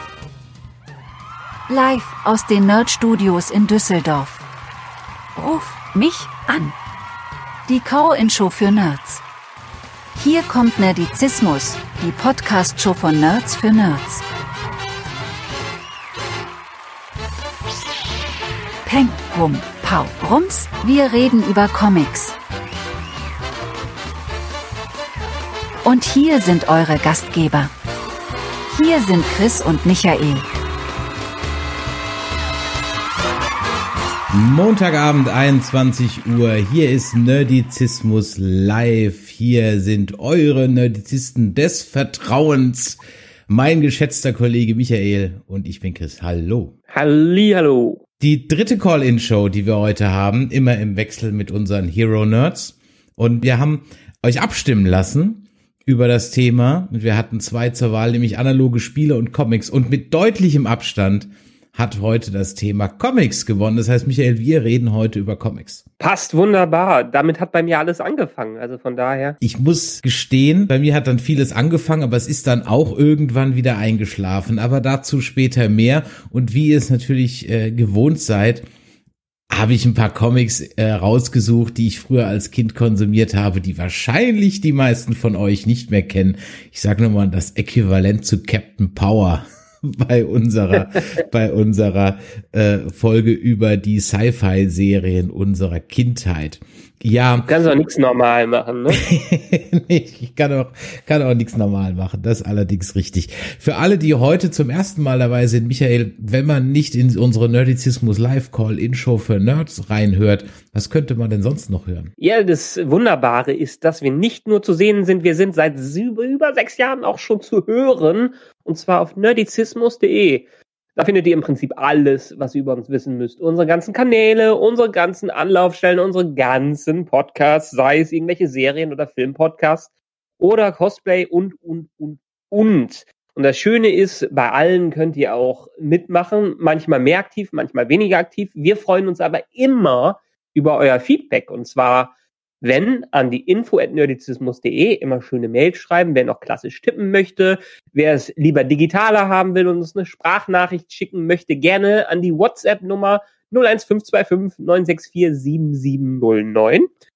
Live aus den Nerd Studios in Düsseldorf. Ruf mich an. Die Call-In-Show für Nerds. Hier kommt Nerdizismus, die Podcast-Show von Nerds für Nerds. Peng, Pum, Pau, Rums, wir reden über Comics. Und hier sind eure Gastgeber. Hier sind Chris und Michael. Montagabend 21 Uhr. Hier ist Nerdizismus live. Hier sind eure Nerdizisten des Vertrauens. Mein geschätzter Kollege Michael und ich bin Chris. Hallo. Hallihallo. Die dritte Call-In-Show, die wir heute haben, immer im Wechsel mit unseren Hero Nerds. Und wir haben euch abstimmen lassen über das Thema. Und wir hatten zwei zur Wahl, nämlich analoge Spiele und Comics. Und mit deutlichem Abstand hat heute das Thema Comics gewonnen. Das heißt, Michael, wir reden heute über Comics. Passt wunderbar. Damit hat bei mir alles angefangen. Also von daher. Ich muss gestehen, bei mir hat dann vieles angefangen, aber es ist dann auch irgendwann wieder eingeschlafen. Aber dazu später mehr. Und wie ihr es natürlich äh, gewohnt seid, habe ich ein paar Comics äh, rausgesucht, die ich früher als Kind konsumiert habe, die wahrscheinlich die meisten von euch nicht mehr kennen. Ich sage nochmal das Äquivalent zu Captain Power bei unserer bei unserer äh, Folge über die Sci-Fi-Serien unserer Kindheit. Ja. Du kannst auch nichts normal machen, ne? nee, ich kann auch, kann auch nichts normal machen. Das ist allerdings richtig. Für alle, die heute zum ersten Mal dabei sind, Michael, wenn man nicht in unsere Nerdizismus Live Call In Show für Nerds reinhört, was könnte man denn sonst noch hören? Ja, das Wunderbare ist, dass wir nicht nur zu sehen sind, wir sind seit über sechs Jahren auch schon zu hören. Und zwar auf nerdizismus.de. Da findet ihr im Prinzip alles, was ihr über uns wissen müsst. Unsere ganzen Kanäle, unsere ganzen Anlaufstellen, unsere ganzen Podcasts, sei es irgendwelche Serien oder Filmpodcasts oder Cosplay und, und, und, und. Und das Schöne ist, bei allen könnt ihr auch mitmachen, manchmal mehr aktiv, manchmal weniger aktiv. Wir freuen uns aber immer über euer Feedback und zwar wenn an die info at nerdizismus.de immer schöne Mails schreiben, wer noch klassisch tippen möchte, wer es lieber digitaler haben will und uns eine Sprachnachricht schicken möchte, gerne an die WhatsApp-Nummer 01525 964 7709